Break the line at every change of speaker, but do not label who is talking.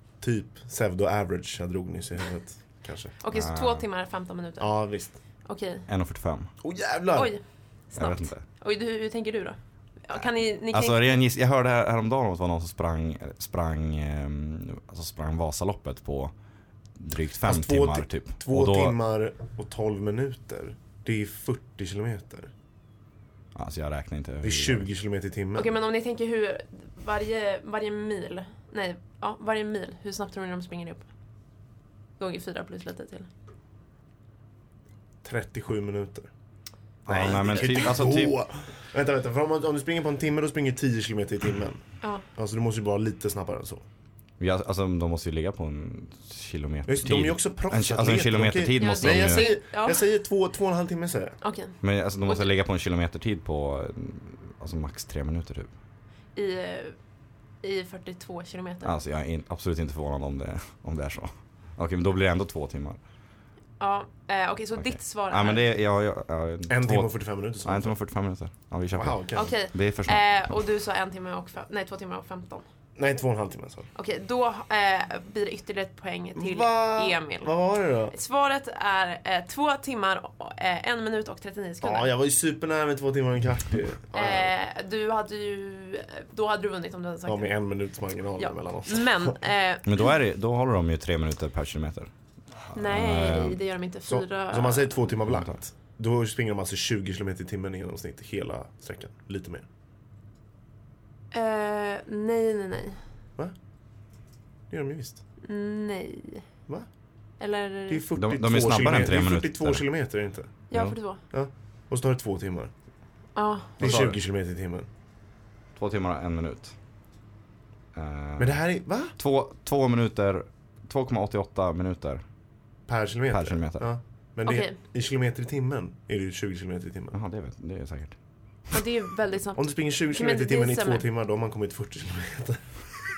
typ pseudo-average jag drog nyss i huvudet. Kanske.
Okej, så
Ah.
två timmar 15 minuter.
Ja, visst.
Okej.
1.45.
Åh jävlar!
Oj,
Jag vet
snabbt.
inte.
Oj, du, hur tänker du då? Ja, Kan ni, ni kan...
Alltså, ren giss, jag hörde här, häromdagen att det var någon som sprang, sprang, ehm, alltså sprang Vasaloppet på drygt fem
Alltså, två
timmar
ti-
typ.
Två
Och då-
timmar och 12 minuter. Det är 40 kilometer.
Alltså jag räknar inte.
Det är 20 kilometer i timmen.
Okej, men om ni tänker hur varje, varje mil, nej, ja, varje mil, hur snabbt tror ni de springer upp? Gånger fyra plus lite till.
37 minuter.
Nej, nej men
det kan
typ,
inte
alltså
gå.
typ.
Vänta, vänta. För om, man- om du springer på en timme, då springer du 10 kilometer i timmen.
Ja.
Alltså du måste ju vara lite snabbare än så.
Ja, alltså de måste ju ligga på en kilometer
Just, de är ju också
en,
proffsatleter.
alltså en kilometertid
Ja,
måste
det-
de
Nej,
ju.
jag säger,
Ja.
jag säger två, två och en halv timme säger jag.
Okej,
Men alltså de måste lägga på en kilometertid på alltså max tre minuter typ.
i, eh, i 42 kilometer.
Alltså jag är in, absolut inte förvånad om det, om det är så. Okej men då blir det ändå två timmar.
Ja, eh, okej, så
Okej.
ditt svar är...
Ja men det är, ja, ja, ja,
En
två-
timme och 45 minuter.
Nej en
Så.
timme och 45 minuter. Ja vi kör på.
Wow, okay.
Okej,
Det är för snabbt.
eh, och du sa en timme och fem, nej, två timmar och 15.
Nej, två och en halv timme så.
Okej, då eh, blir det ytterligare ett poäng till
Va?
Emil.
Vad var det då?
Svaret är eh, två timmar, och, eh, en minut och 39 sekunder.
Ja, jag var ju supernära med två timmar och en kvart ju. Ja,
Eh, du hade ju, då hade du vunnit om du hade sagt
Ja,
det.
med en minuts marginal
Ja.
mellan oss.
Men, eh,
Men då, är det, då håller de ju tre minuter per kilometer.
nej det gör de inte.
Ehm, Så,
Fyra...
så om man säger två timmar blankt, då springer de alltså 20 km i timmen i genomsnitt hela sträckan. Lite mer.
eh, nej, nej, nej.
Det gör de ju visst.
Nej.
Va?
Eller,
Det är 42
De- de är snabbare än tre
kilometer. Det är
minuter.
42 kilometer är det inte.
ja,
ja.
42.
Och så tar det två timmar.
Ja.
Det är
Vad sa
20
du?
kilometer i timmen.
Två timmar och en minut. Eh,
Men det här är, va?
två, två minuter, 2,88 minuter.
Per kilometer?
Per kilometer.
Ja. Men det,
Okej,
i kilometer i timmen är det ju 20 kilometer i
Mm.
timmen.
Jaha det, vet- det är säkert.
och det är ju väldigt snabbt.
Om du springer 20
Men
kilometer i
det
timmen i
visar
två
mig.
timmar, då har man kommit 40 kilometer.